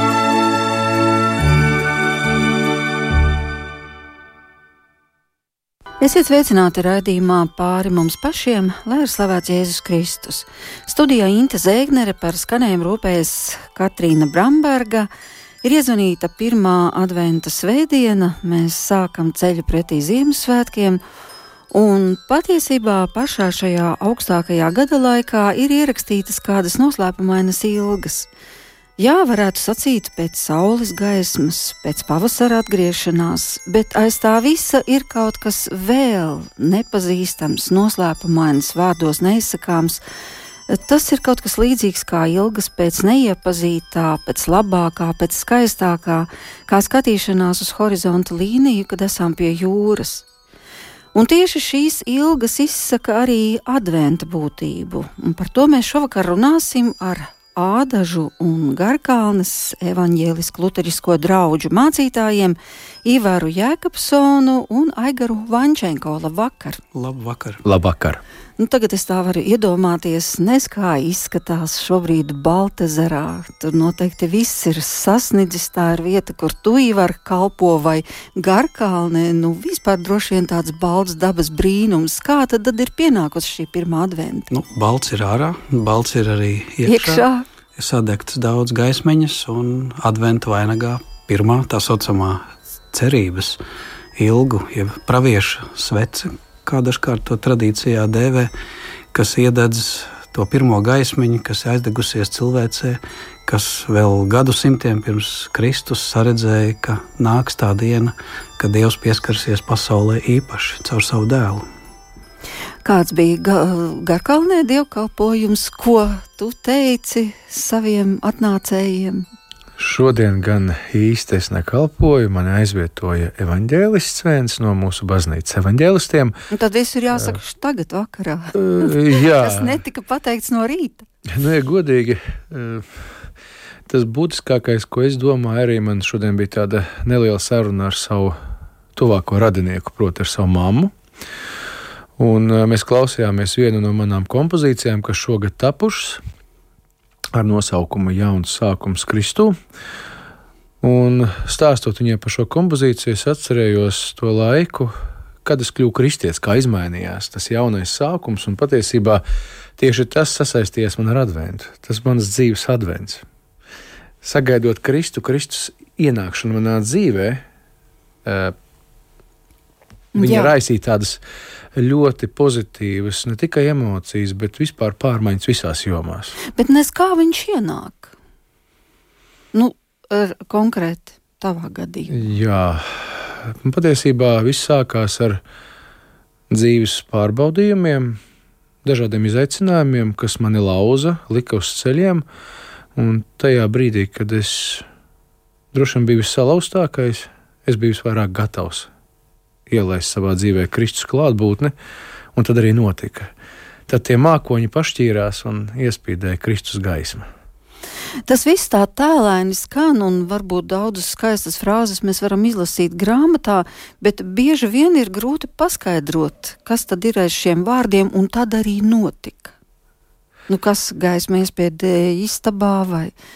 Esiet sveicināti raidījumā pāri mums pašiem, lai ir slavēts Jēzus Kristus. Studijā Inte Zēgnere par skanējumu rūpējas Katrīna Bramberga. Ir iezvanīta pirmā adventa svētdiena, mēs sākam ceļu pretī Ziemassvētkiem, un patiesībā pašā šajā augstākajā gada laikā ir ierakstītas kādas noslēpumainas ilgas. Jā, varētu sacīt, pēc saules gaismas, pēc pavasara atgriešanās, bet aiz tā visa ir kaut kas vēl nepazīstams, noslēpumains, vārdos neizsakāms. Tas ir kaut kas līdzīgs kā ilgas pēc neiepazītā, pēc labākā, pēc skaistākā, kā skatīšanās uz horizonta līniju, kad esam pie jūras. Un tieši šīs ilgas izsaka arī adventa būtību, un par to mēs šovakar runāsim ar Ādažu un Garkalnes evaņģēlisku luterisko draugu mācītājiem Ivaru Jēkabsonu un Aigaru Vančenko. Labvakar! Labvakar! Labvakar. Nu, tagad es tā varu iedomāties, nes kā izskatās šobrīd Baltezerā. Tur noteikti viss ir sasniedzis. Tā ir vieta, kur tu īvar kalpo vai garkalnē. Nu, vispār droši vien tāds balts dabas brīnums. Kā tad, tad ir pienākusi šī pirmā adventa? Nu, balts ir ārā, balts ir arī iekšā. iekšā. Ir sadegts daudz gaismeņas un adventa vainagā pirmā tā saucamā cerības ilgu, jeb pravieša svece, kā dažkārt to tradīcijā dēvē, kas iededz to pirmo gaismiņu, kas aizdegusies cilvēcē, kas vēl gadsimtiem pirms Kristus saredzēja, ka nāks tā diena, kad Dievs pieskarsies pasaulē īpaši caur savu dēlu. Kāds bija ga Garkalnē dievkalpojums, ko tu teici saviem atnācējiem? Šodien gan īsti es nekalpoju, man aizvietoja evanģēlists viens no mūsu baznīcas evanģēlistiem. Un tad viss ir jāsaka uh, tagad vakarā. Uh, jā. Tas netika pateikts no rīta. Nu, ja godīgi, uh, tas būtiskākais, ko es domāju, arī man šodien bija tāda neliela saruna ar savu tuvāko radinieku, proti, ar savu mammu. Un mēs klausījāmies vienu no manām kompozīcijām, kas šogad tapušas ar nosaukumu Jauns sākums Kristū. Un stāstot viņai par šo kompozīciju, es atcerējos to laiku, kad es kļuvu kristietis, kā izmainījās tas jaunais sākums. Un patiesībā tieši tas sasaistījās man ar adventu. Tas manas dzīves advents. Sagaidot Kristu, Kristus ienākšanu manā dzīvē, eh, viņa raisīja tādas ļoti pozitīvas, ne tikai emocijas, bet vispār pārmaiņas visās jomās. Bet nes kā viņš ienāk? Nu, konkrēti tavā gadījumā. Jā, patiesībā viss sākās ar dzīves pārbaudījumiem, dažādiem izaicinājumiem, kas mani lauza, lika uz ceļiem. Un tajā brīdī, kad es droši vien biju visalauztākais, es biju visvairāk gatavs ielaist savā dzīvē Kristus klātbūtni, un tad arī notika. Tad tie mākoņi pašķīrās un iespīdēja Kristus gaismu. Tas viss tā tēlēni skan, un varbūt daudzas skaistas frāzes mēs varam izlasīt grāmatā, bet bieži vien ir grūti paskaidrot, kas tad ir aiz šiem vārdiem, un tad arī notika. Nu, kas gaisma iespiedēja istabā vai